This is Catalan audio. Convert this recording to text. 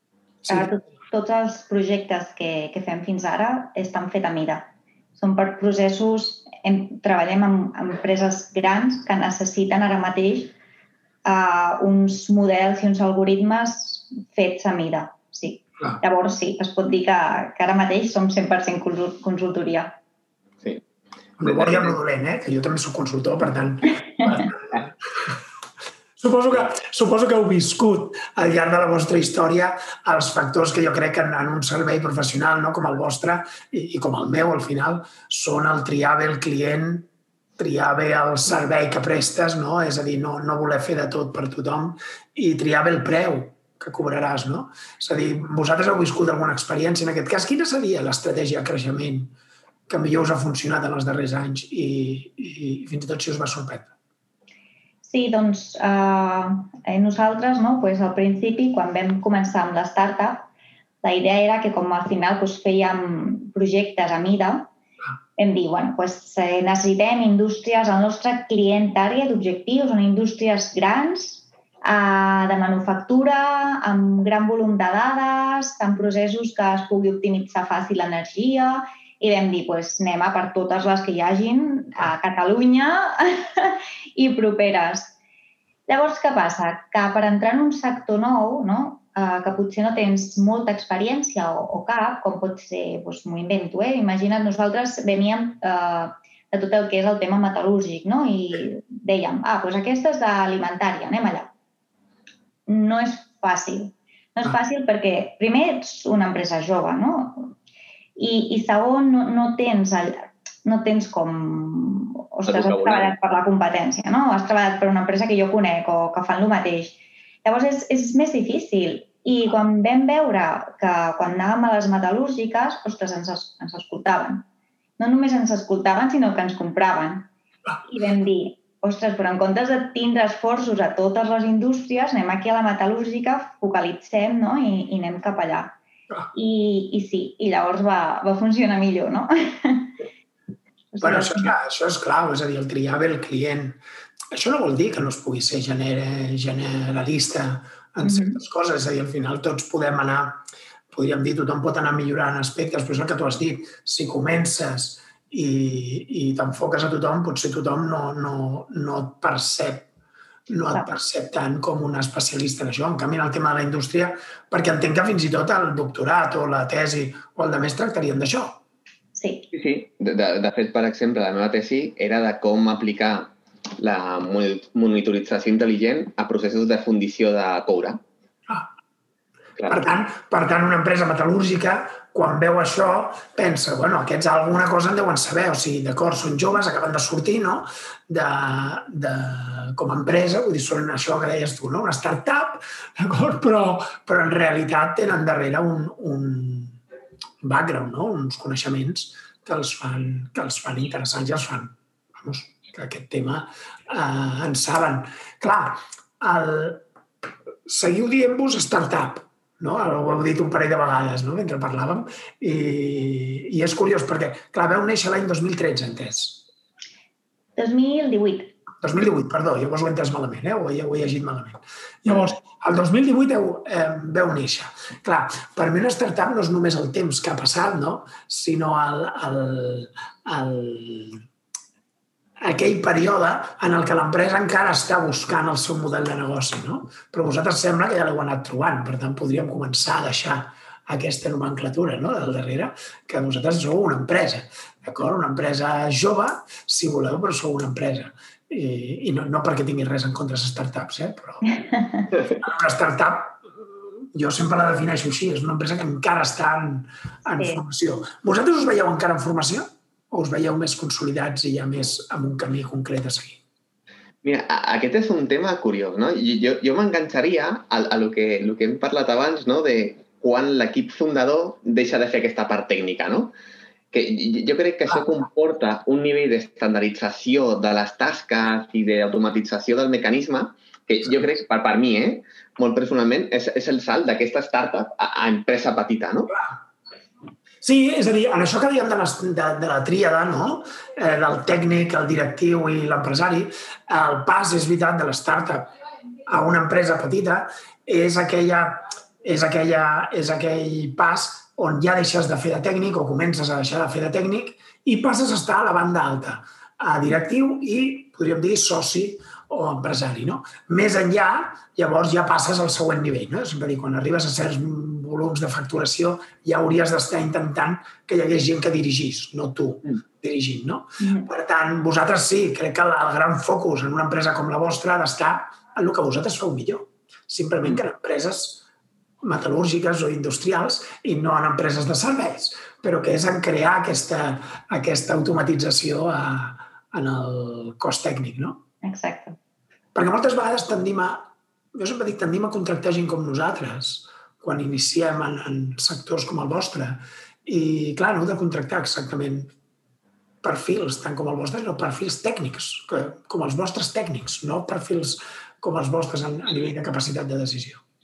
Sí. Tot, tots els projectes que, que fem fins ara estan fet a mida. Són per processos... Hem, treballem amb, amb empreses grans que necessiten ara mateix uh, uns models i uns algoritmes fets a mida. Sí. Clar. Llavors, sí, es pot dir que, que ara mateix som 100% consultoria. Sí. I amb el dolent, eh? que jo també sóc consultor, per tant, Suposo que, suposo que heu viscut al llarg de la vostra història els factors que jo crec que en, en un servei professional no, com el vostre i, i com el meu, al final, són el triar bé el client, triar bé el servei que prestes, no? és a dir, no, no voler fer de tot per tothom i triar bé el preu que cobraràs. No? És a dir, vosaltres heu viscut alguna experiència en aquest cas. Quina seria l'estratègia de creixement que millor us ha funcionat en els darrers anys i, i, i fins i tot si us va sorprendre? Sí, doncs eh, nosaltres, no, pues, al principi, quan vam començar amb la startup, la idea era que com al final pues, fèiem projectes a mida, vam dir, bueno, pues, eh, necessitem indústries, el nostre client àrea d'objectius són indústries grans, eh, de manufactura, amb gran volum de dades, amb processos que es pugui optimitzar fàcil l'energia, i vam dir, pues, anem a per totes les que hi hagin a Catalunya i properes. Llavors, què passa? Que per entrar en un sector nou, no? eh, que potser no tens molta experiència o, o cap, com pot ser, doncs m'ho invento, eh? imagina't, nosaltres veníem eh, de tot el que és el tema metal·lúrgic, no? I dèiem, ah, doncs aquesta és d'alimentària, anem allà. No és fàcil. No és ah. fàcil perquè, primer, ets una empresa jove, no? I, i segon, no, no tens el, no tens com... Ostres, has treballat per la competència, no? Has treballat per una empresa que jo conec o que fan el mateix. Llavors és, és més difícil. I quan vam veure que quan anàvem a les metal·lúrgiques, ostres, ens, ens escoltaven. No només ens escoltaven, sinó que ens compraven. I vam dir, ostres, però en comptes de tindre esforços a totes les indústries, anem aquí a la metal·lúrgica, focalitzem no? I, i anem cap allà. I, I sí, i llavors va, va funcionar millor, no? Bueno, això, és, això és clau, és a dir, el triar bé el client. Això no vol dir que no es pugui ser gener, generalista en mm -hmm. certes coses, és a dir, al final tots podem anar, podríem dir, tothom pot anar millorant aspectes, però és el que tu has dit, si comences i, i t'enfoques a tothom, potser tothom no, no, no et percep no et percep tant com un especialista en això. En canvi, en el tema de la indústria, perquè entenc que fins i tot el doctorat o la tesi o el de més tractarien d'això. Sí. Sí, sí. De, de, de fet, per exemple, la meva tesi era de com aplicar la monitorització intel·ligent a processos de fundició de coure. Ah. Per tant, per tant, una empresa metal·lúrgica, quan veu això, pensa, bueno, aquests alguna cosa en deuen saber, o sigui, d'acord, són joves, acaben de sortir, no?, de, de, com a empresa, vull dir, són això que deies tu, no?, una startup, d'acord, però, però en realitat tenen darrere un, un, background, no? uns coneixements que els fan, que els fan interessants i els fan, vamos, que aquest tema eh, en saben. Clar, el, seguiu dient-vos startup, no? Ho heu dit un parell de vegades no? mentre parlàvem i, i és curiós perquè, clar, veu néixer l'any 2013, entès? 2018. 2018, perdó, llavors ho he entès malament, eh? ho, he, ho he llegit malament. Llavors, el 2018 heu, eh, veu néixer. Clar, per mi una startup no és només el temps que ha passat, no? sinó el, el, el, aquell període en el que l'empresa encara està buscant el seu model de negoci. No? Però vosaltres sembla que ja l'heu anat trobant, per tant podríem començar a deixar aquesta nomenclatura no? del darrere, que vosaltres sou una empresa, d'acord? Una empresa jove, si voleu, però sou una empresa i, i no, no perquè tingui res en contra de les startups, eh? però una startup jo sempre la defineixo així, és una empresa que encara està en, en sí. formació. Vosaltres us veieu encara en formació o us veieu més consolidats i ja més amb un camí concret a seguir? Mira, aquest és un tema curiós, no? Jo, jo m'enganxaria a, a lo que, lo que hem parlat abans, no?, de quan l'equip fundador deixa de fer aquesta part tècnica, no? que jo crec que això comporta un nivell d'estandardització de les tasques i d'automatització del mecanisme que jo crec, per, per mi, eh, molt personalment, és, és el salt d'aquesta startup a, a empresa petita, no? Sí, és a dir, en això que diem de, les, de, de la tríada, no? eh, del tècnic, el directiu i l'empresari, el pas, és veritat, de la startup a una empresa petita és, aquella, és, aquella, és aquell pas on ja deixes de fer de tècnic o comences a deixar de fer de tècnic i passes a estar a la banda alta, a directiu i, podríem dir, soci o empresari. No? Més enllà, llavors ja passes al següent nivell. No? Sempre dir, quan arribes a certs volums de facturació, ja hauries d'estar intentant que hi hagués gent que dirigís, no tu mm. dirigint, no? Mm. Per tant, vosaltres sí, crec que el, el gran focus en una empresa com la vostra ha d'estar en el que vosaltres feu millor. Simplement que en empreses metal·lúrgiques o industrials i no en empreses de serveis, però que és en crear aquesta, aquesta automatització a, en el cost tècnic, no? Exacte. Perquè moltes vegades tendim a... Jo sempre dic, tendim a contractar gent com nosaltres quan iniciem en, en sectors com el vostre. I, clar, no heu de contractar exactament perfils, tant com el vostre, sinó perfils tècnics, que, com els vostres tècnics, no perfils com els vostres a, a nivell de capacitat de decisió.